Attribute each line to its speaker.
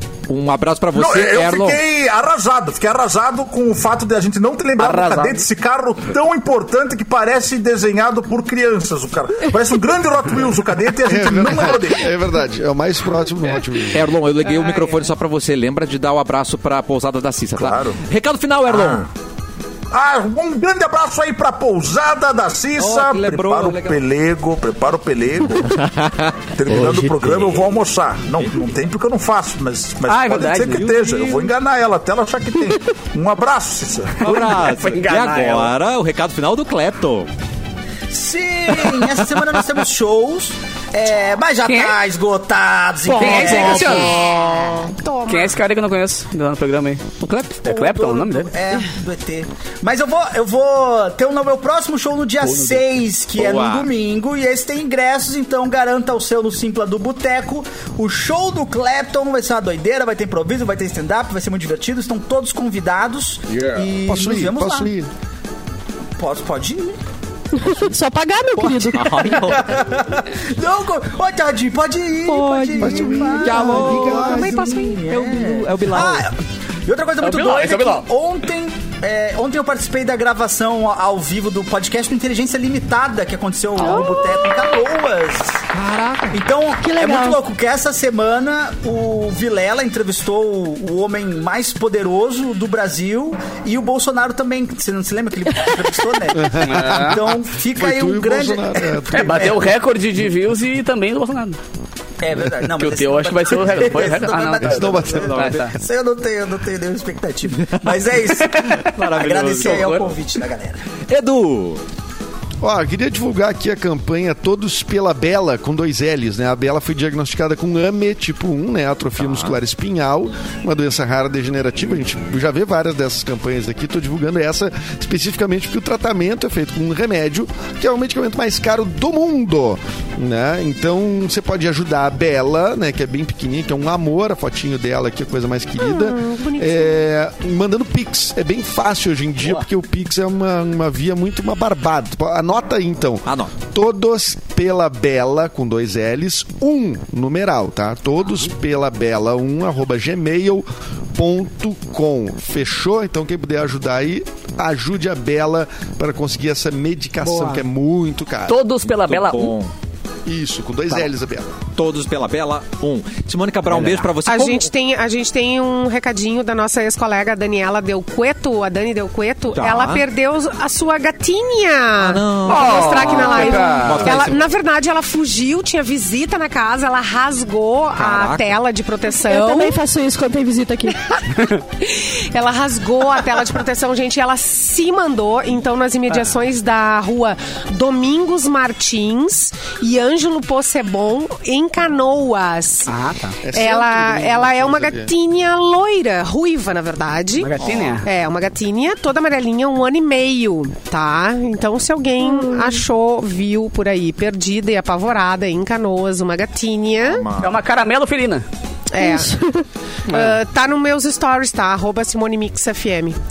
Speaker 1: Um abraço pra
Speaker 2: Não,
Speaker 1: você,
Speaker 2: eu
Speaker 1: Erlon.
Speaker 2: fiquei arrasado, fiquei arrasado com o fato de a gente não ter lembrado do
Speaker 3: Arrasado.
Speaker 2: cadete, esse carro tão importante que parece desenhado por crianças, o cara. Parece um grande Rottweiler o cadete e a gente não lembrou dele.
Speaker 4: É verdade, é o mais próximo do Hot Wheels.
Speaker 1: Erlon, eu liguei o microfone só pra você. Lembra de dar o abraço pra pousada da Cissa, tá?
Speaker 2: Claro.
Speaker 1: Recado final, Erlon.
Speaker 2: Ah, um grande abraço aí pra pousada da Cissa.
Speaker 1: Oh, que lembrou,
Speaker 2: prepara o
Speaker 1: legal.
Speaker 2: pelego, prepara o pelego. Terminando o programa, eu vou almoçar. Não, não tem porque eu não faço, mas, mas
Speaker 3: Ah, é
Speaker 2: pode
Speaker 3: verdade,
Speaker 2: ser que
Speaker 3: meu
Speaker 2: esteja. Eu vou enganar ela até ela achar que tem. Um abraço, Cissa.
Speaker 1: Um abraço.
Speaker 3: Foi
Speaker 1: E
Speaker 3: enganar
Speaker 1: agora, o recado final do Clepton.
Speaker 5: Sim, essa semana nós temos shows. É, mas já
Speaker 3: Quem é?
Speaker 5: tá esgotado.
Speaker 3: Quem é esse aí,
Speaker 5: encontra-
Speaker 3: Cassiano?
Speaker 6: Toma.
Speaker 3: Quem é esse cara que eu não conheço lá no programa aí? O Clepton. É Clepton o nome dele?
Speaker 5: É, do ET. Mas eu vou, eu vou ter o no- meu próximo show no dia 6, que é
Speaker 1: Boa.
Speaker 5: no domingo, e esse tem ingressos, então garanta o seu no Simpla do Boteco. O show do Clapton vai ser uma doideira, vai ter improviso, vai ter stand-up, vai ser muito divertido, estão todos convidados. E
Speaker 4: Posso
Speaker 5: nos
Speaker 4: ir?
Speaker 5: vemos
Speaker 4: Posso
Speaker 5: lá.
Speaker 4: ir?
Speaker 5: Pode, pode ir.
Speaker 7: Só pagar, meu querido.
Speaker 5: Não, co- ô, Tadinho, pode ir, pode, ir.
Speaker 1: Pode ir.
Speaker 5: vai.
Speaker 1: Já vou.
Speaker 5: Obrigado.
Speaker 6: Também posso ir.
Speaker 1: É o, é o Bilal.
Speaker 5: Ah, e outra coisa muito
Speaker 3: Bilal,
Speaker 5: doida
Speaker 3: esse é o
Speaker 5: é que
Speaker 3: Bilal.
Speaker 5: ontem, é, ontem eu participei da gravação ao vivo do podcast do Inteligência Limitada, que aconteceu no Boteco em Canoas. Caraca. Então,
Speaker 7: Que
Speaker 5: é
Speaker 7: legal.
Speaker 5: muito louco que essa semana o Vilela entrevistou o, o homem mais poderoso do Brasil e o Bolsonaro também. Você não se lembra que ele entrevistou, né? Então, fica
Speaker 4: Foi
Speaker 5: aí
Speaker 4: tu e
Speaker 5: um
Speaker 4: o
Speaker 5: grande...
Speaker 4: Bolsonaro. É, tu-
Speaker 3: É, bateu o recorde de views e também do Bolsonaro.
Speaker 5: É verdade. Não,
Speaker 3: Que
Speaker 5: mas
Speaker 3: o teu
Speaker 5: esse
Speaker 3: acho que vai ser o recorde. Foi o
Speaker 5: esse
Speaker 3: recorde? Ah, não.
Speaker 5: vai bater.
Speaker 3: Esse
Speaker 4: não bateu, não.
Speaker 3: Ah, tá.
Speaker 5: Isso aí eu não tenho, eu não tenho nenhuma expectativa. Mas é isso.
Speaker 1: Maravilhoso.
Speaker 5: Agradecer aí ao
Speaker 3: Horror.
Speaker 5: convite da galera.
Speaker 1: Edu!
Speaker 4: Ó, eu queria divulgar aqui a campanha Todos pela Bela, com dois L's, né? A Bela foi diagnosticada com AME tipo 1, né? Atrofia muscular espinhal, uma doença rara degenerativa. A gente já vê várias dessas campanhas aqui. Tô divulgando essa especificamente porque o tratamento é feito com um remédio, que é o medicamento mais caro do mundo, né? Então, você pode ajudar a Bela, né? Que é bem pequenininha, que é um amor, a fotinho dela que é a coisa mais querida. é, mandando Pix. É bem fácil hoje em dia, porque o Pix é uma, uma via muito uma barbada. Anota aí, então.
Speaker 1: Anota.
Speaker 4: Todos pela Bela, com dois L's, um numeral, tá? Todos pela Bela, um, arroba gmail.com. Fechou? Então, quem puder ajudar aí, ajude a Bela para conseguir essa medicação que é muito cara.
Speaker 3: Todos pela
Speaker 1: Muito
Speaker 3: Bela
Speaker 1: bom.
Speaker 4: Isso, com dois L's a Bela.
Speaker 1: Todos pela Bela 1. Simone Cabral, um beijo pra você.
Speaker 6: A
Speaker 1: Como-
Speaker 6: gente, tem, a gente tem um recadinho da nossa ex-colega Daniela Delcueto, a Dani Delcueto.
Speaker 1: Tá.
Speaker 6: Ela perdeu a sua gatinha.
Speaker 1: não.
Speaker 6: Vou mostrar aqui na live.
Speaker 1: cara. Mostra
Speaker 6: Ela,
Speaker 1: isso.
Speaker 6: na verdade, ela fugiu, tinha visita na casa, ela rasgou
Speaker 1: Caraca.
Speaker 6: a tela de proteção.
Speaker 7: Eu também faço isso quando tem visita aqui.
Speaker 6: Ela rasgou a tela de proteção, gente, e ela se mandou. Então, nas imediações da rua Domingos Martins e Ângelo Possebon, em Canoas.
Speaker 3: Ah, tá.
Speaker 4: É
Speaker 6: Ela,
Speaker 4: sempre uma
Speaker 6: ela é uma
Speaker 4: coisa que-
Speaker 6: gatinha loira, ruiva, na verdade.
Speaker 3: Uma gatinha?
Speaker 6: É, uma gatinha toda amarelinha, um ano e meio, tá? Então, se alguém achou, viu por aí, perdida e apavorada em Canoas, uma gatinha.
Speaker 3: É uma caramelo felina.
Speaker 6: É. Ah, tá nos meus stories, tá? Arroba Simone Mix FM.